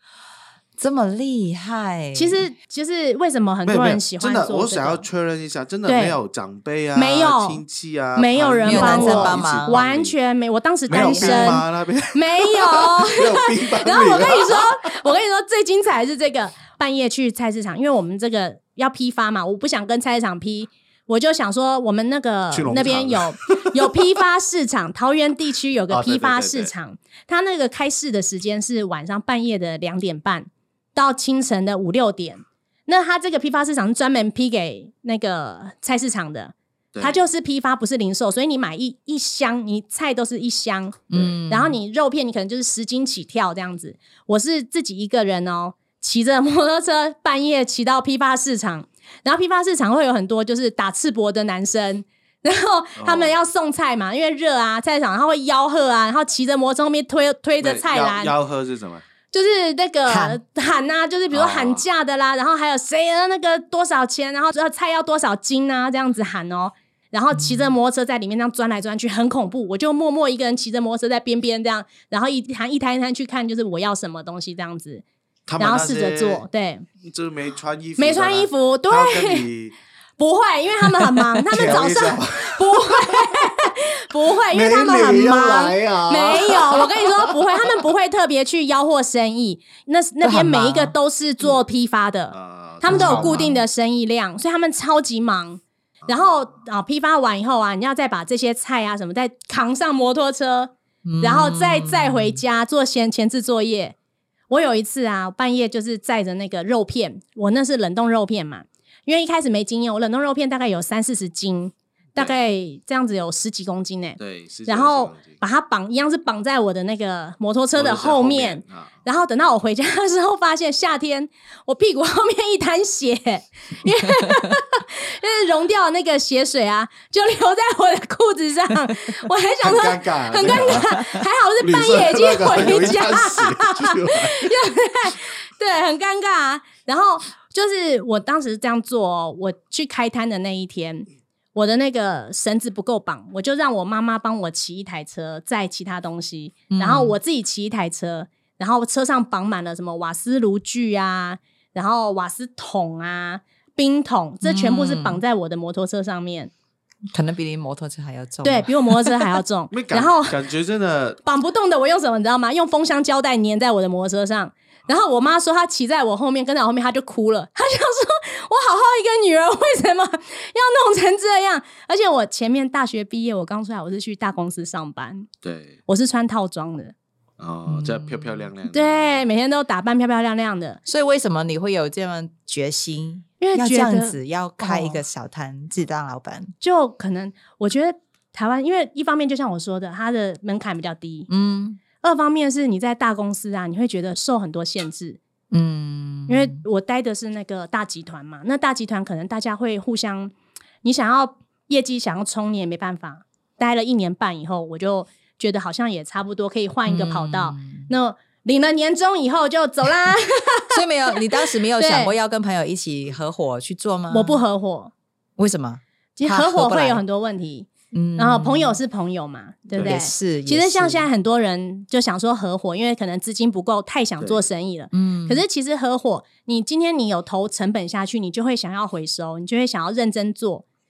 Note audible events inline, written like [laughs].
这么厉害？其实就是为什么很没有多没有人喜欢真的，做我这想要个确认一下，真的对没有长辈啊，没有亲戚啊，没有人朋友啊帮一我起帮你完全没，我当时没有单兵身，吗？那边没有。没有兵 [laughs] 帮你啊，然后我跟你啊说，我跟你说最精彩的是这个半夜去菜市场，因为我们这个要批发嘛，我不想跟菜市场批。我就想说，我们那个去农场那边有有批发市场，桃园地区有啊个对批对发对对市场，它那个开市的时间是晚上半夜的两点半到清晨的五六点。那它这个批发市场是专门批给那个菜市场的，对它就是批发，不是零售，所以你买一一箱，你菜都是一箱，嗯然后你肉片你可能就是十斤起跳这样子。我是自己一个人哦，骑着摩托车半夜骑到批发市场，然后批发市场会有很多就是打赤膊的男生。然后他们要送菜嘛，因为热啊，菜市场他会吆喝啊，然后骑着摩托车后面推推着菜篮，吆吆喝是什么？就是那个喊喊啊，就是比哦如说喊价的啦，然后还有谁啊那个多少钱，然后这菜要多少斤啊，这样子喊哦。然后骑着摩托车在里面这样钻来钻去，很恐怖。我就默默一个人骑着摩托车在边边这样，然后一摊一摊一摊去看，就是我要什么东西这样子，他们然后那试着些做。，对，就是没穿衣服，没穿衣，服，对，他跟你 [laughs] 不会，因为他们很忙，他 [laughs] 们早聊一下上吧 [laughs] 不会，不会，因为他们很没理由忙。来啊，没有，我跟你说 [laughs] 不会，他们不会特别去吆喝生意。那那边每一个都是做批发的，啊他们都有固定的生意量，所以他们超级忙。然后啊，批发完以后啊，你要再把这些菜啊什么再扛上摩托车，嗯然后再再回家做前前置作业。我有一次啊，半夜就是载着那个肉片，我那是冷冻肉片嘛，因为一开始没经验，我冷冻肉片大概有三四十斤，大概这样子有十几公斤呢、对，是这样然子后忘记把它绑，一样是绑在我的那个摩托车我的在后后面。 [laughs] 啊然后等到我回家的时候，发现夏天我屁股后面一 [laughs] 滩血，因为因为溶掉的那个血水啊，就留在我的裤子上。我还想很说尴尬啊，很尴尬，还好是旅半社夜已经那个有回一家滩， [laughs] 血出来对，很尴尬、啊。然后就是我当时这样做、哦，我去开摊的那一嗯天，我的那个绳子不够绑，我就让我妈妈帮我骑一台车载其他东西，嗯然后我自己骑一台车，然后车上绑满了什么瓦斯炉具啊，然后瓦斯桶啊。冰桶，这全嗯部是绑在我的摩托车上面，可能比你摩托车还要重。啊对，比我摩托车还要 [laughs] 重没。感然后感觉真的绑不动的，我用什么你知道吗？用封箱胶带粘在我的摩托车上。然后我妈说她骑在我后面，跟在我后面，她就哭了。她想说，我好好一个女儿，为什么要弄成这样？而且我前面大学毕业，我刚出来，我是去大公司上班， [laughs] 对我是穿套装的，哦，这样漂漂亮亮的，对，每天都打扮漂漂亮亮的。所以为什么你会有这样决心？因为要这觉样得子，要开一哦个小摊，自己当老板。就可能我觉得台湾，因为一方面就像我说的，它的门槛比较低；嗯二方面是你在大公司啊，你会觉得受很多限制。嗯，因为我待的是那个大集团嘛，那大集团可能大家会互相，你想要业绩想要冲，你也没办法。待了一年半以后，我就觉得好像也差不多可以换一个跑道。嗯那领了年终以后就走 [laughs] 啦，所以没有，你当时没有想对过要跟朋友一起合伙去做吗？我不，合伙。为什么？其实怕合合伙不来会有很多问题，嗯然后朋友是朋友嘛，对不对也？是，其实像现在在，很多人就想说合伙，因为可能资金不够，太想做生意了。嗯可是其实合伙，你今天你有投成本下去，你就会想要回收，你就会想要认真做。